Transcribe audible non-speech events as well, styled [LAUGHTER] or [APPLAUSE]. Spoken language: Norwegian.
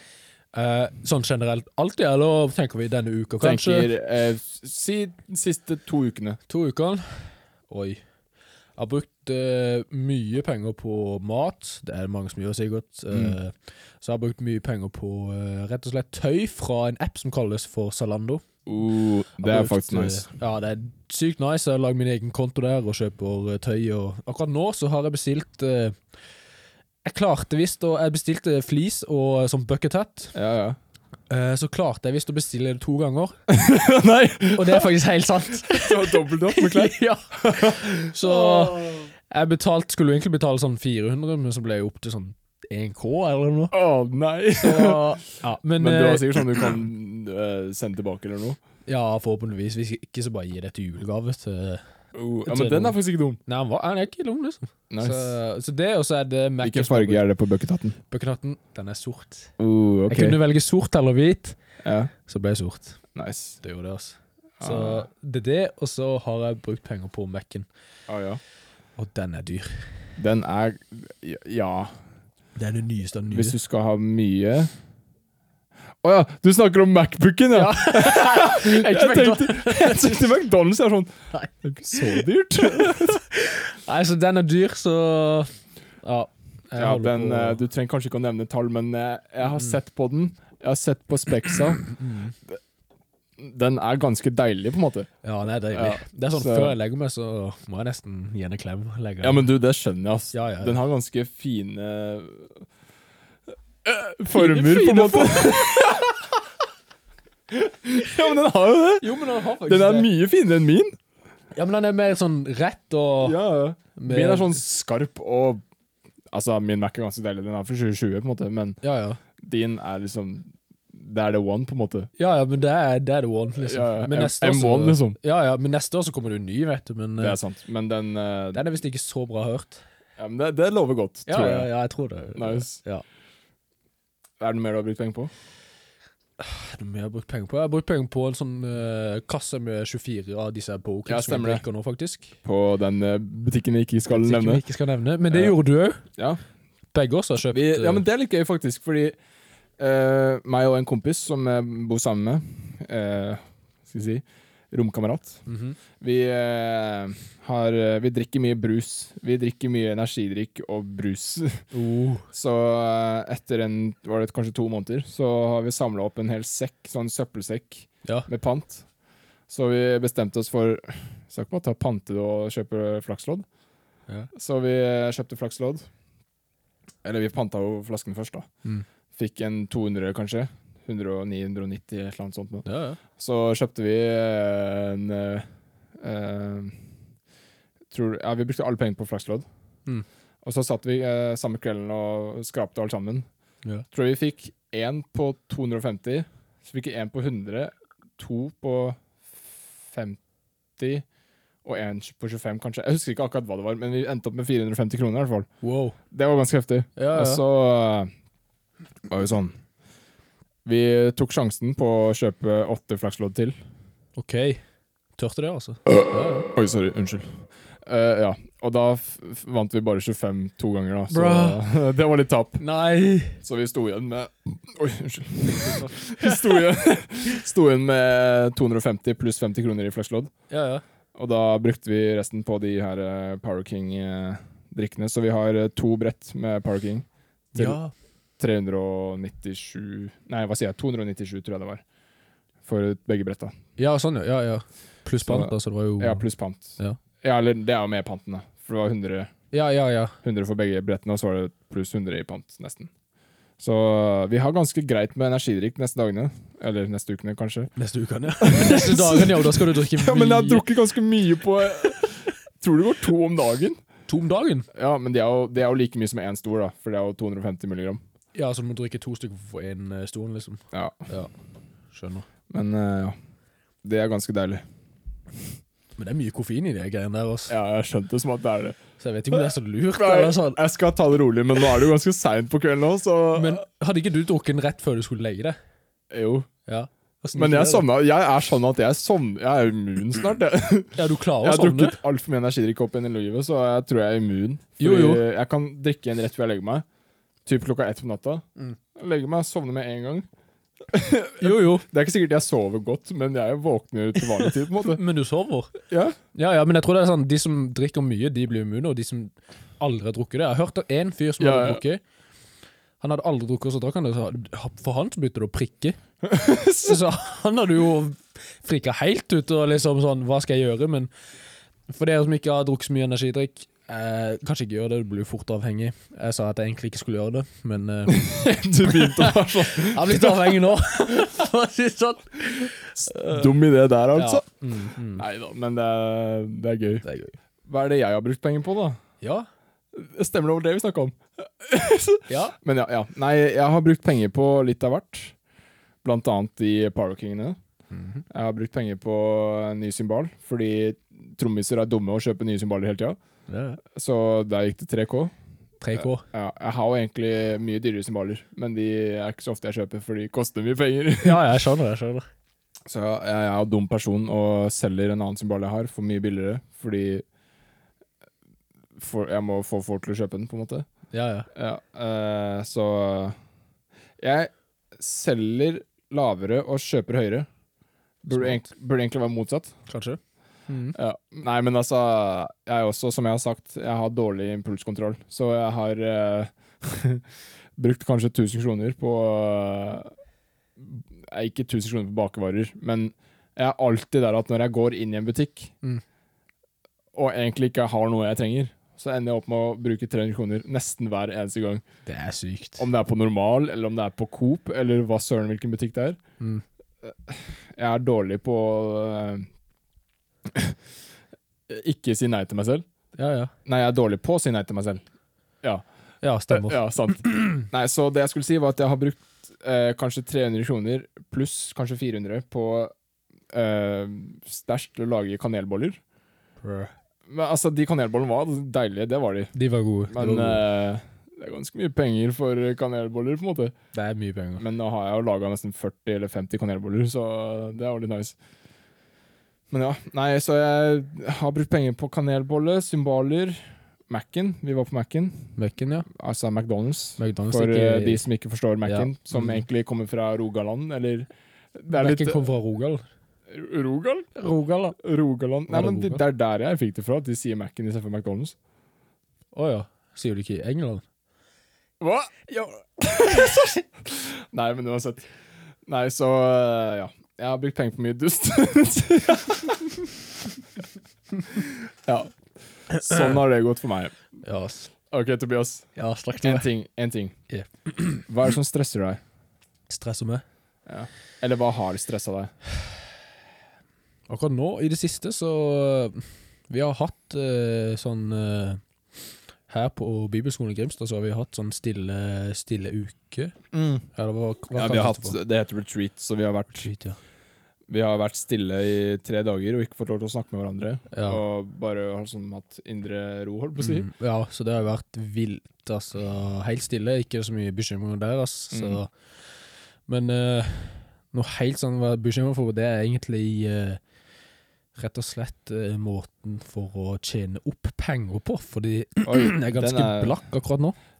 Eh, sånn generelt. Alltid, eller tenker vi denne uka, kanskje? Tenker, eh, si de siste to ukene. To uker. Oi. Jeg har brukt eh, mye penger på mat. Det er det mange som gjør, sikkert. Eh, Mm. Så jeg har brukt mye penger på eh, rett og slett tøy fra en app som kalles for Zalando. Jeg Uh, det har er brukt, faktisk eh, nice. Ja, det er sykt nice. Jeg har lagd min egen konto der og kjøper eh, tøy. Og akkurat nå så har jeg bestilt eh, Jeg klarte visst, og jeg bestilte flis og sånn bucket hat. [LAUGHS] Ja, ja. Eh, så klarte jeg visst å bestille det to ganger, [LAUGHS] Nei, og det er faktisk helt [LAUGHS] sant. så dobbelt opp med klær. ja. [LAUGHS] Så jeg betalt, skulle jo egentlig betale sånn 400, men så ble jeg opp til sånn 1K eller noe. [LAUGHS] Å, nei. Så, [LAUGHS] ja, men, Men du eh, har sikkert sånn du [CLEARS THROAT] kan eh, sende tilbake eller noe. ja, forhåpentligvis. Hvis ikke så bare gir jeg til julegave til Oh, ja, men den er faktisk ikke dum. Nei, han, var, han er ikke dum, liksom. Nice. Så, så det, og så er det Mac Hvilken farge er det på buckethatten? Buckethatten. Den er sort. Oh, Jeg kunne velge sort eller hvit, Ja, så ble jeg sort. nice. Det gjorde det, altså. Ah. Så det er det, og så har jeg brukt penger på Mac-en. Ah, ja. Og den er dyr. Den er Ja. Det er det nyeste [LAUGHS] av det Hvis nye. du skal ha mye Å ja, du snakker om Macbooken, ja! Jeg [LAUGHS] Jeg tenkte- tenkte, jeg tenkte McDonald's er sånn Nei. Det er ikke så dyrt. Nei, så den er dyr, så Ja. jeg [LAUGHS] Ja, holder den, på- Mm. eh, du trenger kanskje ikke å nevne tall, men eh, jeg har sett på den. Jeg har sett på Spexa. Mm. Den er ganske deilig, på en måte. Ja, den er deilig. Ja, det er sånn så- Før jeg legger meg, så må jeg nesten gi den en klem. Legge. Ja, men du, det skjønner jeg, ass. ja, ja, ja. Den har ganske fine eh, former, på en måte. [LAUGHS] ja, men den har jo det! Jo, men den har faktisk Den er mye finere enn min. Ja, men den er mer sånn rett og Ja, ja. med- Min er sånn skarp og Altså, min Mac er ganske deilig. Den er fra 2020, på en måte, men Ja, ja. din er liksom Det er the one, på en måte. Ja, ja, men det er, det er the one, liksom. Ja, ja. Men M- neste år så- M1, liksom. Ja, ja, men neste år så kommer det jo en ny, vet du. Men Det eh, er sant. Men den eh, den er visst ikke så bra hørt. ja, men det, det lover godt, Ja, tror ja, jeg. ja, jeg tror det. Nice. Ja. Er det noe mer du har brukt penger på? Det er noe mer jeg har brukt penger på. Jeg har brukt penger på en sånn eh, kasse med 24 av disse Ja, pokerne som stemmer jeg det. drikker nå, faktisk. På den eh, butikken vi ikke skal Som nevne? vi ikke skal nevne. Men det Ja. gjorde du òg. Ja. Begge oss har kjøpt Vi, ja, eh, men det er litt gøy, faktisk, fordi eh, meg og en kompis som jeg bor sammen med eh, Skal vi si romkamerat. mhm. Vi, eh, har, eh, vi drikker mye brus. Vi drikker mye energidrikk og brus. oh. Så eh, etter en, var det kanskje to måneder så har vi samla opp en hel sekk, sånn søppelsekk Ja. med pant. Så vi bestemte oss for Skal ikke bare ta pante og kjøpe flakslodd. Ja. Så vi eh, kjøpte flakslodd. Eller vi panta jo flasken først, da. Mm. Fikk en 200, kanskje. 109, 190, et eller annet sånt. nå. Ja, ja. Så kjøpte vi eh, en eh, eh, tror, Ja, vi brukte alle pengene på flakslodd. Mm. Og så satt vi eh, samme kvelden og skrapte alt sammen. Ja. Tror vi fikk én på 250, så fikk vi én på 100, to på 50 og én på 25, kanskje. Jeg husker ikke akkurat hva det var, men vi endte opp med 450 kroner. i hvert fall. Wow. Altså, Det var ganske heftig. Ja, ja. Og så eh, var jo sånn Vi tok sjansen på å kjøpe åtte flakslodd til. OK. Tørte det, [CLEARS THROAT] altså. Ja, ja. Oi, sorry. Unnskyld. Eh, ja. Og da f f vant vi bare 25 to ganger, da. Så [LAUGHS] det var litt tap. Nei! Så vi sto igjen med Oi, unnskyld. [LAUGHS] Vi sto igjen, [LAUGHS] sto igjen med 250 pluss 50 kroner i flakslodd. Ja, ja. Og da brukte vi resten på de her eh, Power King-drikkene. Så vi har eh, to brett med Power King. Til ja. 397 Nei, hva sier jeg? 297, tror jeg det var. For begge bretta. Ja, sånn, ja. ja, ja. Pluss Så- pant, da, så det var jo Sånn, Ja, pluss pant. Ja. Ja, eller det er jo med panten, da. For det var 100 ja, ja, ja. 100 for begge brettene, og så var det pluss 100 i pant, nesten. Så vi har ganske greit med energidrikk neste dagene. Eller neste ukene, kanskje. Neste uke, ja. [LAUGHS] Neste dagen, [LAUGHS] ja. og Da skal du drikke [LAUGHS] Ja, men jeg har mye. drukket ganske mye [LAUGHS] på Tror det går to om dagen. To om dagen? Ja, men det er jo, det er jo like mye som én stor, da. For det er jo 250 milligram. Ja, så du må drikke to stykker for én stol, liksom. Ja, Skjønner. Men eh, ja. Det er ganske deilig. Men det er mye koffein i de greiene der, altså. Ja, jeg skjønte det som at det er det. Så jeg vet ikke om det er så lurt. Nei, Eller sånn. jeg skal ta det rolig, men nå er det jo ganske seint på kvelden òg, så Men hadde ikke du drukket den rett før du skulle legge deg? Jo. Ja. Hvordan Men gikk jeg det, da? sovna. Jeg er sånn at jeg sovner Jeg er immun snart, jeg. Ja, du klarer å Jeg har sovne? drukket altfor mye energidrikk opp igjen i livet, så jeg tror jeg er immun. Fordi Jo, jo. Jeg kan drikke en rett før jeg legger meg, typ klokka ett på natta. Mm. Legger meg, sovner med en gang. Jo, jo. [LAUGHS] Det er ikke sikkert jeg sover godt, men jeg våkner til vanlig tid. på en måte Men du sover? [LAUGHS] Ja, [LAUGHS] Ja, ja, men jeg tror det er sånn De som drikker mye, de blir immune, og de som aldri har drukket det Jeg har hørt om en fyr som Ja, hadde ja. drukket. Han hadde aldri drukket, og så drakk han det. Så for han så begynte det å [LAUGHS] prikke. Så han hadde jo frika helt ut og liksom sånn Hva skal jeg gjøre? Men for dere som ikke har drukket så mye energidrikk, eh, Kanskje ikke gjør det, du blir jo fort avhengig. Jeg sa at jeg egentlig ikke skulle gjøre det, men eh, Du begynte å være [LAUGHS] sånn jeg har blitt avhengig nå. For å si det sånn. dum idé der, Ja. altså. Mm, mm. Nei da, men det er, det er gøy. Det er gøy. Hva er det jeg har brukt penger på, da? Ja. Stemmer det over det vi snakka om? ja. Men ja, ja. Nei, jeg har brukt penger på litt av hvert. Blant annet de Parokingene. Jeg har brukt penger på en ny symbal, fordi trommiser er dumme og kjøper nye symbaler hele tida. Det er Så der gikk det 3K. 3K. Ja, jeg har jo egentlig mye dyrere symbaler, men de er ikke så ofte jeg kjøper, for de koster mye penger. [LAUGHS] Ja, jeg skjønner det. jeg skjønner Så jeg jeg er jo dum person og selger en annen symbal jeg har, for mye billigere, fordi for, jeg må få folk til å kjøpe den, på en måte. Ja, ja. Ja, eh, så Jeg selger lavere og kjøper høyere. Burde, Smart. egentlig- burde egentlig være motsatt. Kanskje. Mm. Ja. Nei, men altså Jeg er også, som jeg har sagt, jeg har dårlig impulskontroll. Så jeg har eh, [LAUGHS] brukt kanskje 1000 kroner på eh, Ikke 1000 kroner på bakevarer, men jeg er alltid der at når jeg går inn i en butikk Mm. og egentlig ikke har noe jeg trenger, så ender jeg opp med å bruke 300 kroner nesten hver eneste gang. Det er sykt. Om det er på Normal, eller om det er på Coop, eller hva søren hvilken butikk det er. Eh, Mm. Jeg er dårlig på eh, [LAUGHS] Ikke si nei til meg selv. Ja, ja. Nei, jeg er dårlig på å si nei til meg selv. Ja, Ja, stemmer. [CLEARS THROAT] ja sant. Nei, så det jeg skulle si, var at jeg har brukt eh, kanskje 300 kroner pluss kanskje 400 på eh, stæsj til å lage kanelboller. Brr. Men altså, de kanelbollene var deilige, det var de. De var gode. De Men var gode. eh, det er ganske mye penger for kanelboller, på en måte. det er mye penger. Men nå har jeg jo laga nesten 40 eller 50 kanelboller, så det er jo litt nice. Men ja. Nei, så jeg har brukt penger på kanelbolle, cymbaler, Mac-en. Vi var på Mac-en, Mekken, ja. altså McDonald's. McDonald's For ikke, eh, de som ikke forstår Mac-en, Ja. som Mm. egentlig kommer fra Rogaland, eller Det er Mekken litt kom fra Rogal. Rogal? Rogal, da. Rogaland Nei, Var det men det, det Rogal? er der jeg fikk det fra, at de sier Mac-en istedenfor McDonald's. Å ja. Sier du ikke i England? Hva? Ja. [LAUGHS] Nei, men uansett. Nei, så eh, ja. Jeg har brukt penger på mye dust. [LAUGHS] ja. Sånn har det gått for meg. Ja, ass. OK, Tobias. Ja, snakk til En meg. ting. En ting. Ja. Hva er det som stresser deg? Stresser meg. Eller hva har stressa deg? Akkurat nå, i det siste, så øh, Vi har hatt øh, sånn øh, Her på Bibelskolen i Grimstad så har vi hatt sånn stille, stille uke. Eller hva, Mm. hva Ja, kalles vi har det hatt, for? det heter retreat, så vi har, vært, Shit, ja. vi har vært stille i tre dager og ikke fått lov til å snakke med hverandre. Ja. Og bare har sånn hatt indre ro, holdt på å si. Mm, ja, så det har vært vilt, altså. Helt stille, ikke så mye bekymringer der, altså. Mm. Så. Men eh, noe helt sånn å være bekymret for, det er egentlig eh, rett og slett eh, måten for å tjene opp penger på, fordi [CLEARS THROAT] Oi, jeg er ganske den er- blakk akkurat nå.